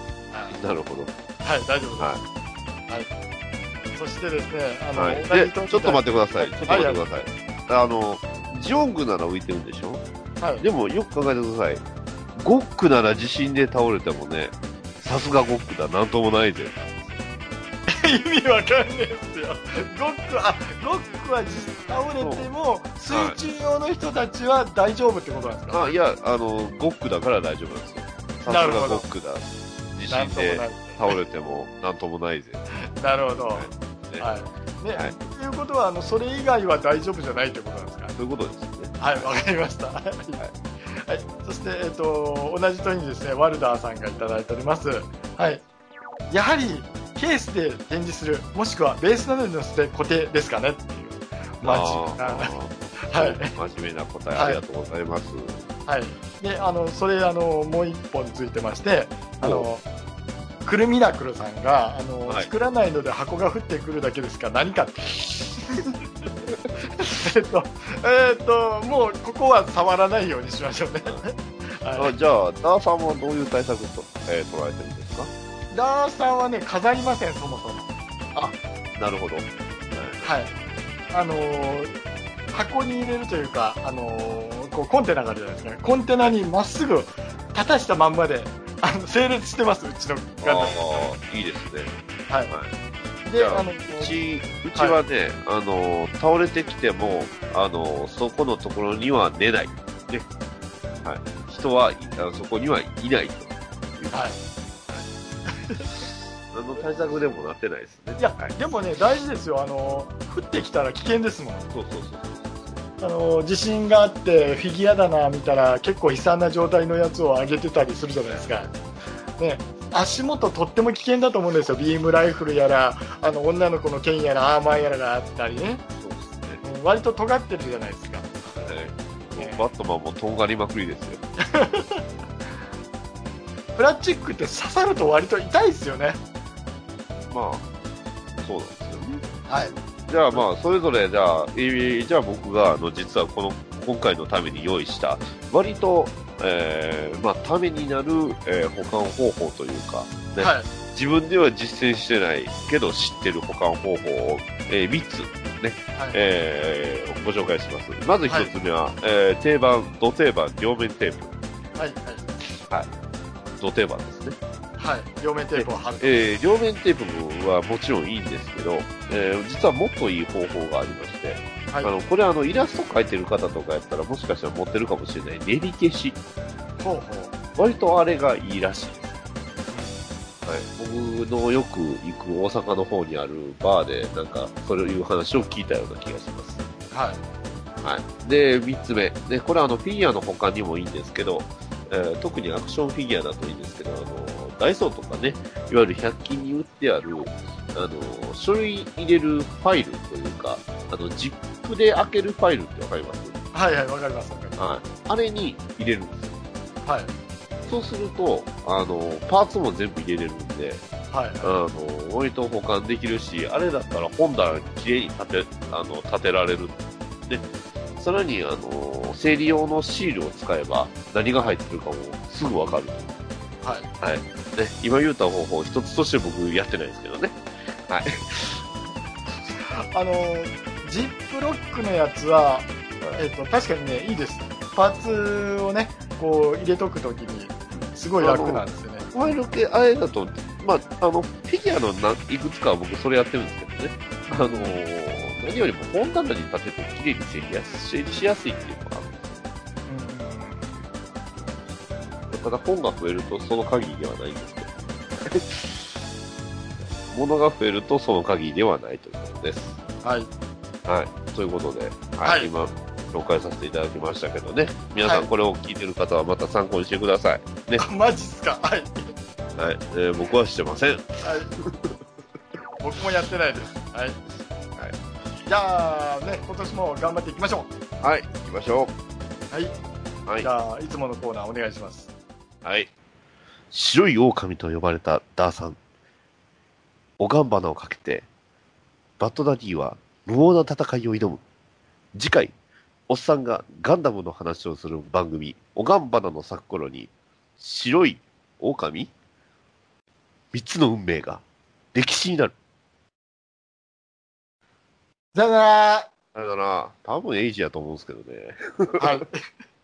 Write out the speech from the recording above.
ど。なるほど。はい、大丈夫です。はそしてですね、あの、はい。同じで、ち時ょっと待ってください。ちょっと待ってください。あの、ジオングなら浮いてるんでしょはい、でも、よく考えてください。ゴックなら地震で倒れてもね、さすがゴックだ、なんともないぜ。意味わかんねえっすよ。ゴック、あ、ゴックは実倒れても、水中用の人たちは大丈夫ってことなんですか、あ、いや、あの、ゴックだから大丈夫なんですよ。さすながるほどゴックだ。地なん震ともなでい。倒れても、なんともないぜ。なるほど。ははいい。ねね、はいということは、あの、それ以外は大丈夫じゃないってことなんですかということですね。はい、わかりました。はい。そして、えっ、と、同じ問いにですね、ワルダーさんがいただいております。はい。やはり、ケースで展示する、もしくはベースなどに乗せて固定ですかねっていう。マジな。ははいい、真面目な答えありがとうございます。はい、であのそれあのもう一本ついてましてあのくるみラクルさんがあの、はい作らないので箱が降ってくるだけですか何かって えっとえっともうここは触らないようにしましょうね、はあじゃあ、ダーさんはどういう対策と、えー捉えてるんですかい、ダーさんはね飾りませんそもそもなるほど。はいあの箱に入れるというか、あのこうコンテナがあるじゃないですかコンテナにまっすぐ立たしたまんまであの整列してますうちのガンダムああ、いいですね。はいはで、じゃああの、うち、うちはね、あの、倒れてきても、あの、そこのところには寝ない。ね。はい。人はいあのそこにはいないという。はい。何の対策でもなってないですね。いや、はい。でもね、大事ですよ。あの、降ってきたら危険ですもん。あそうそうそうそうの、地震があって、フィギュア棚見たら、結構悲惨な状態のやつを上げてたりするじゃないですか。ね、足元とっても危険だと思うんですよ。ビームライフルやら、あの、女の子の剣やら、アーマーやらがあったりね。そうですうん割と尖ってるじゃないですね。か。はい。もうバットマンもとんがりまくりですよ。プラスチックって刺さると割と痛いですよね。まあ、そうなんですよね。はい。じゃあまあ、それぞれ、じゃあ、えーじゃあ僕が、あの、実はこの、今回のために用意した、割と、えー、まあ、ためになる、えー保管方法というか、ねはい。自分では実践してないけど知ってる保管方法を、えー3つ、はいえーご紹介します。まず1つ目は、えー定番、土定番、両面テープ。はい。土定番ですね。はい。はい。両面テープを貼る。えー両面テープはもちろんいいんですけど、えー実はもっといい方法がありまして、はいあのこれあのイラスト描いてる方とかやったらもしかしたら持ってるかもしれない練り消し。ほうほう。割とあれがいいらしいです。はい、僕のよく行く大阪の方にあるバーで、なんか、そういう話を聞いたような気がします。はい。はい。で、3つ目。ね、これはあの、フィギュアの他にもいいんですけど、えー特にアクションフィギュアだといいんですけど、あの、ダイソーとかね、いわゆる100均に売ってある、あの、書類入れるファイルというか、あの、ジップで開けるファイルってわかりますはいはい、わかります。わかりまはい。あれに入れるんですよ。すはい。そうすると、あの、パーツも全部入れれるんで、はい。あの、割と保管できるし、あれだったら本棚きれいに立て、あの、立てられる。で、さらに、あの、整理用のシールを使えば何が入ってるかもすぐわかる。ね、はい。今言った方法一つとして僕やってないですけどね。あのージップロックのやつは、えっと確かにねいいですパーツをねこう入れとくときにすごい楽なんですよねファイル系、あれだと、まあ、あの、フィギュアのないくつかは僕それやってるんですけどね。あの、何よりも本棚に立ててきれいに整理やす整理しやすいっていうのがあるただ本が増えるとその限りではないんですけど。物が増えるとその限りではないということです。うんはいはい。ということで、ははい。い今、紹介させていただきましたけどね。皆さはんいこれを聞いてる方はまた参考にしてください。あマジっすかはい、はい、はい。えー僕はしてません。僕もやってないですはい、はい、じゃあね今年も頑張っていきましょはい。行きましょ。うはいうはいじ。ゃあいつものコーナーお願いしますはい。白い狼と呼ばれたダーさん。おがんばなをかけて、バッドダディは無謀な戦いを挑む。次回、おっさんがガンダムの話をする番組、おがんばなの咲く頃に、白い狼三つの運命が歴史になる。じゃあな あれだな、多分エイジやと思うんですけどね。ら